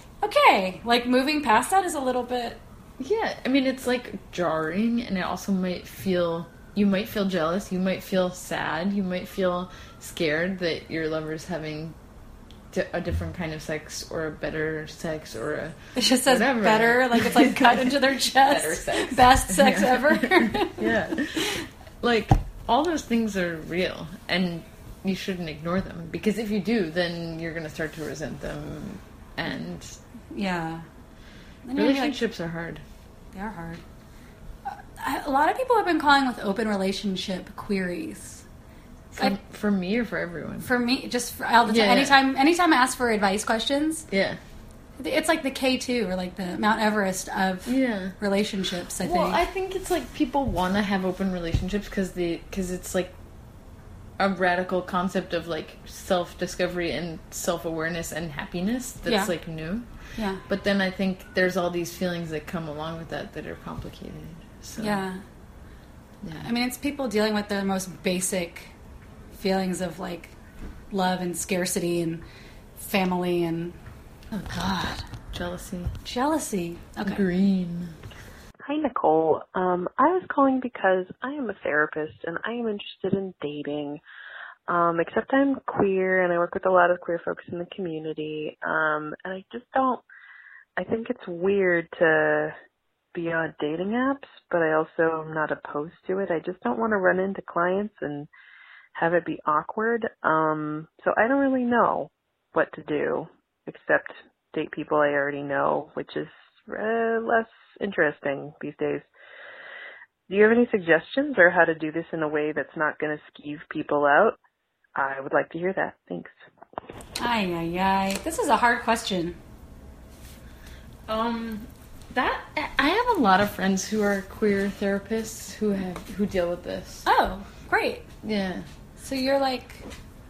okay. Like moving past that is a little bit. yeah i mean it's like jarring and it also might feel you might feel jealous you might feel sad you might feel scared that your lover's having di- a different kind of sex or a better sex or a It just says Whatever. better. Like it's like cut into their chest. Better sex. Best sex Yeah. ever. yeah. Like all those things are real and you shouldn't ignore them because if you do then you're going to start to resent them and yeah. And you're gonna be like, relationships are hard. They are hard. Uh, I- a lot of people have been calling with open relationship queries. For, Like- for me or for everyone? For me, just for all the time, Yeah, yeah. anytime, anytime I ask for advice questions, Yeah. it's like the K two or like the Mount Everest of Yeah. relationships. I Well, think. I think it's like people want to have open relationships because they because it's like a radical concept of like self discovery and self awareness and happiness that's Yeah. like new. yeah, But then I think there's all these feelings that come along with that that are complicated. So, yeah. I mean, it's people dealing with their most basic feelings of like love and scarcity and family and Oh, God. Jealousy. jealousy. Okay. Green. Hi, Nicole. Um, I was calling because I am a therapist and I am interested in dating. Um, except I'm queer and I work with a lot of queer folks in the community. Um, and I just don't, I think it's weird to be on dating apps, but I also am not opposed to it. I just don't want to run into clients and have it be awkward. Um, so I don't really know what to do except date people I already know, which is uh, less interesting these days. Do you have any suggestions or how to do this in a way that's not going to skeeve people out? I would like to hear that. Thanks. Ay, ay, ay. This is a hard question. Um, that I have a lot of friends who are queer therapists who have who deal with this. Oh, great. Yeah. So you're like,